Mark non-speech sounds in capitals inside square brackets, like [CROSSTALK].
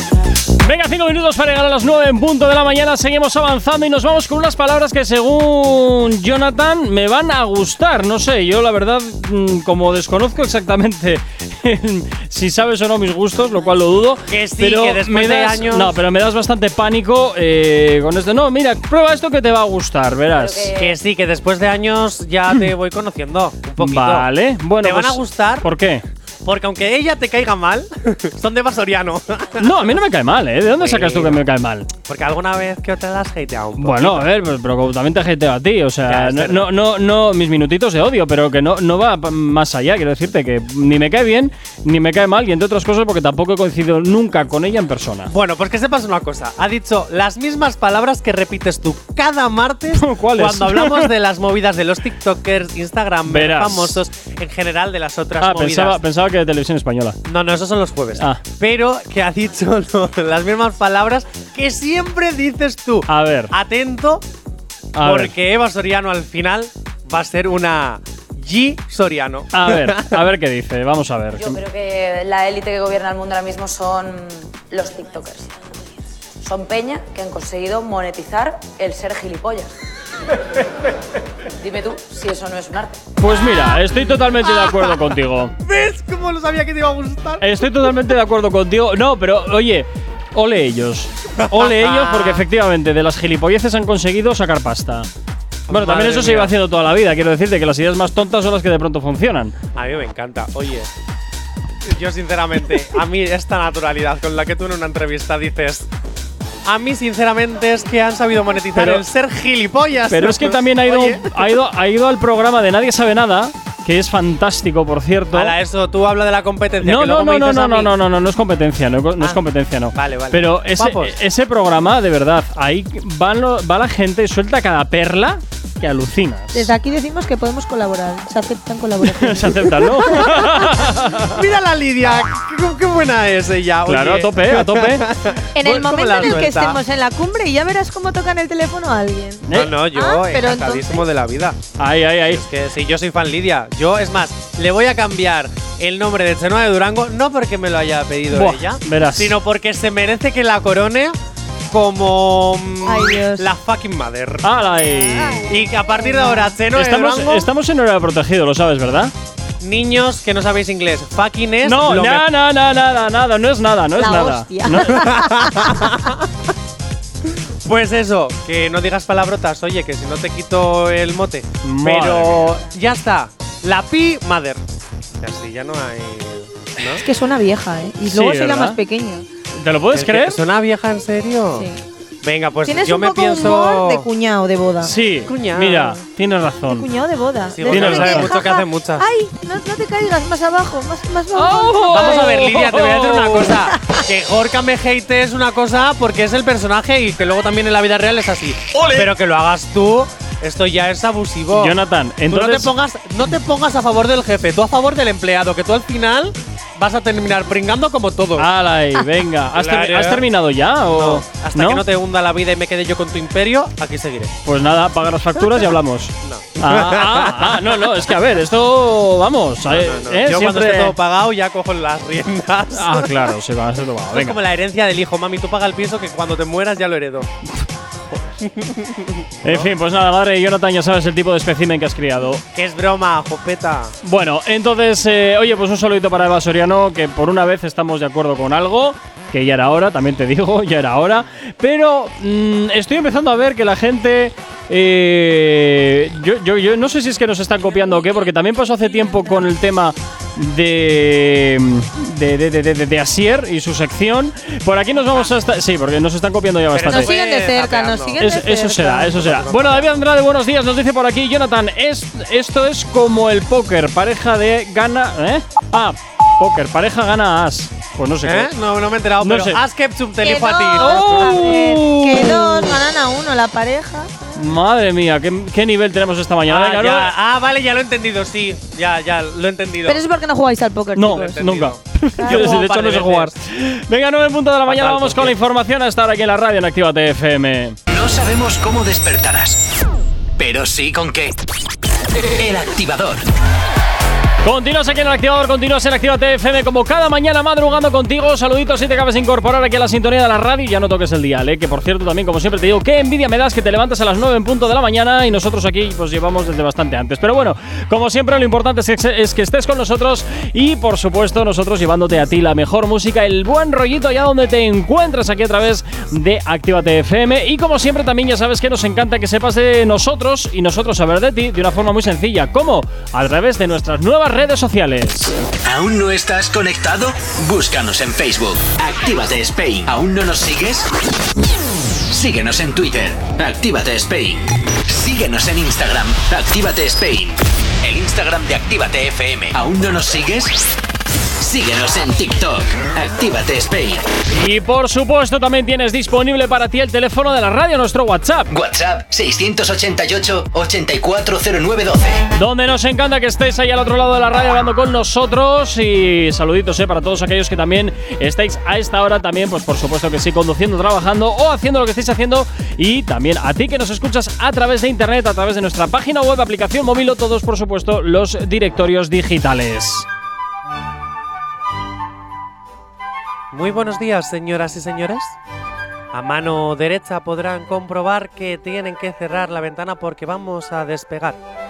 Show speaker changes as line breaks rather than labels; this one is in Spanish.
Venga, 5 minutos para llegar a las 9 en punto de la mañana. Seguimos avanzando y nos vamos con unas palabras que, según Jonathan, me van a gustar. No sé, yo la verdad, mm, como desconozco exactamente [LAUGHS] si sabes o no mis gustos, lo cual lo dudo.
Que sí, que después
me
de
das-
años-
No, pero me das bastante pánico eh, con este. No, mira, prueba esto que te va a gustar, verás.
Que sí, que después de años ya
[LAUGHS]
te voy conociendo un poquito.
Vale, bueno.
Te van
pues,
a gustar
¿Por qué?
porque aunque ella te caiga mal, [LAUGHS] son de Vasoriano. [LAUGHS]
No, a mí no me cae mal, ¿eh? ¿De
Pues
dónde sacas tú que
Bueno.
me cae mal?
porque alguna vez que otra las hateado un poco.
Bueno, a ver, pero, pero como también te jeteo a ti, o
Ya, este
sea,
es
no,
verdad.
no, no, no- mis minutitos de odio, pero que no, no va pa- más allá, quiero decirte que ni me cae bien, ni me cae mal, y entre otras cosas porque tampoco he coincidido nunca con ella en persona.
Bueno, pues que sepas una cosa. Ha dicho las mismas palabras que repites tú cada martes
[LAUGHS] ¿Cuáles?
cuando hablamos de las movidas de los TikTokers, Instagram,
Verás.
famosos, en general de las otras
Ah,
movidas.
pensaba, pensaba que de televisión española.
No, no, esos son los jueves.
Ah.
Pero que ha dicho [LAUGHS] no, las mismas palabras que siempre dices tú.
A ver,
Atento,
a ver.
porque Eva Soriano al final va a ser una G Soriano.
A ver, a ver qué dice, vamos a ver.
Yo creo que la élite que gobierna el mundo ahora mismo son los TikTokers. Son peña que han conseguido monetizar el ser gilipollas. Dime tú si eso no es un arte.
Pues mira, estoy totalmente de acuerdo contigo.
[LAUGHS] ¿Ves cómo lo sabía que te iba a gustar?
Estoy totalmente de acuerdo contigo. No, pero oye, ole ellos. Ole ellos
[LAUGHS]
porque efectivamente de las gilipolleces han conseguido sacar pasta. Bueno, también
Madre
eso se
mía.
iba haciendo toda la vida. Quiero decirte que las ideas más tontas son las que de pronto funcionan.
A mí me encanta. Oye, yo sinceramente, a mí esta naturalidad con la que tú en una entrevista dices. A mí, sinceramente, es que han sabido monetizar
Pero-
el ser gilipollas.
Pero es que también ha ido,
Oye,
ha ido, ha ido al programa de Nadie Sabe Nada, que es fantástico, por cierto.
Ala, eso, tú habla de la competencia.
No,
que
no,
luego me
no, no,
dices
no,
a
no,
mí.
no, no, no, no es competencia, no, no es
Ah.
competencia, no.
Vale, vale.
Pero ese,
Guapos.
ese programa, de verdad, ahí van lo- va la gente y suelta cada perla que alucinas.
Desde aquí decimos que podemos colaborar. Se
[LAUGHS]
aceptan
[LAUGHS]
colaboraciones.
Se aceptan,
[LAUGHS]
¿no?
Mira la Lidia, qué, qué buena es ella.
Claro,
oye.
a tope, a tope.
En
Pues,
el
¿cómo
momento
la
en el que
suelta?
estemos en la cumbre, ya verás cómo tocan el teléfono a alguien.
No, no, yo
Ah, pero
encantadísimo
entonces-
de la vida.
Ahí, ahí, ahí.
Es que sí, yo soy fan Lidia. Yo, es más, le voy a cambiar el nombre de Chenoa de Durango, no porque me lo haya pedido
Buah,
ella,
verás.
sino porque se merece que la corone como mm,
Ay, Dios.
la fucking mother.
¡Hala, ahí!
Y que a partir de ahora, Chenoa de
Ah, Estamos,
Durango,
estamos en horario protegido, lo sabes, ¿verdad?
niños que no sabéis inglés, fucking es
No,
lo
nada, nada, nada, nada, no es nada, no es
La
nada.
hostia.
No-
me- Pues eso, que no digas palabrotas, oye, que si no te quito el mote.
Madre
Pero ya está, la pi mother. Y así ya no hay... ¿no?
Es que suena vieja, ¿eh? Y
Sí,
luego soy
¿verdad?
la más pequeña.
¿Te lo puedes
Es que
creer?
¿Suena vieja en serio?
Sí.
Venga, Oh. pues
Tienes
yo
un
me
poco
pienso.
humor de cuñado de boda.
Sí,
Cuñado.
mira, tienes razón.
Cuñado de boda.
Sí,
De
tienes
repente,
razón.
Mucho que
jaja,
hace muchas.
Ay, no, no te caigas más abajo, más, más abajo.
¡Oh!
Vamos a ver, Lidia, te voy a decir una cosa. Que Jorka me hate es una cosa porque es el personaje y que luego también en la vida real es así. Pero que lo hagas tú, esto ya es abusivo.
Jonathan,
Tú Pues no, te
entonces.
pongas, no te pongas a favor del jefe, tú a favor del empleado, que tú al final vas a terminar pringando como todo.
¡Hala,
[LAUGHS]
ahí! Venga, ¿Has,
Claro.
termi- has terminado ya? O
No, hasta que no te hunda la vida y me quede yo con tu imperio, aquí seguiré.
Pues nada, paga las facturas y hablamos.
No.
Ah, ah, ah, no, no, es que a ver, esto. Vamos, eh,
No, no.
eh,
yo cuando
siempre-
esté todo pagado ya cojo las riendas.
Ah, claro, se va a hacer tomado.
Esto Es
Venga.
como la herencia del hijo, mami, tú paga el piso que cuando te mueras ya lo heredo.
En fin, pues nada, madre de Jonathan, ya sabes el tipo de espécimen que has criado.
Que es broma, jopeta.
Bueno, entonces, eh, oye, pues un saludito para Eva Soriano, que por una vez estamos de acuerdo con algo, que ya era hora, también te digo, [LAUGHS] ya era hora. Pero mm, estoy empezando a ver que la gente. eh, yo, yo- yo no sé si es que nos están copiando o qué, porque también pasó hace tiempo con el tema de de, de, de- de- de- de Asier y su sección. Por aquí nos vamos hasta. Sí, porque nos están copiando ya
Pero
bastante.
eso
Nos siguen de
Fue
cerca, nos
zapeando.
siguen de
Es-
cerca.
eso será, eso será. Bueno, David Andrade, buenos días. Nos dice por aquí, Jonathan, es, esto es como el póker. Pareja de gana. ¿Eh? Ah, póker. Pareja gana as. Pues no sé
¿Eh?
qué.
No, no me he enterado,
No
pero
sé.
has kept un
Que
teléfono a ti.
dos,
¡Oh!
a ver, que dos ganan a uno la pareja.
Madre mía, ¿qué, qué nivel tenemos esta mañana?
Ah,
Venga,
ya. Ah, vale, ya lo he entendido, sí. Ya, ya, lo he entendido.
Pero eso es porque no jugáis al póker.
No,
lo he entendido.
nunca.
Claro.
Yo desde [LAUGHS]
Juego
de
un
hecho
par
no
de
sé
veces.
jugar. Venga, 9 en punto de la mañana,
Fatal,
vamos con
porque-
la información hasta ahora aquí en la radio en Actívate FM.
No sabemos cómo despertarás, pero sí con qué. El activador.
Continúas aquí en el activador, continúas en Actívate FM como cada mañana madrugando contigo. Saluditos si te acabas de incorporar aquí a la sintonía de la radio y ya no toques el dial, ¿eh? que por cierto también como siempre te digo, qué envidia me das que te levantas a las 9 en punto de la mañana y nosotros aquí pues llevamos desde bastante antes. Pero bueno, como siempre lo importante es que, es que estés con nosotros y por supuesto nosotros llevándote a ti la mejor música, el buen rollito allá donde te encuentras aquí a través de Actívate FM y como siempre también ya sabes que nos encanta que sepas de nosotros y nosotros saber de ti de una forma muy sencilla, ¿cómo? A través de nuestras nuevas redes sociales.
¿Aún no estás conectado? Búscanos en Facebook. Actívate Spain. ¿Aún no nos sigues? Síguenos en Twitter. Actívate Spain. Síguenos en Instagram. Actívate Spain. El Instagram de Actívate FM. ¿Aún no nos sigues? Síguenos en TikTok. Actívate Spain.
Y por supuesto también tienes disponible para ti el teléfono de la radio, nuestro WhatsApp.
WhatsApp 688 840912.
Donde nos encanta que estéis ahí al otro lado de la radio hablando con nosotros y saluditos eh, para todos aquellos que también estáis a esta hora también, pues por supuesto que sí, conduciendo, trabajando o haciendo lo que estáis haciendo y también a ti que nos escuchas a través de internet, a través de nuestra página web, aplicación móvil o todos por supuesto los directorios digitales.
Muy buenos días, señoras y señores. A mano derecha podrán comprobar que tienen que cerrar la ventana porque vamos a despegar.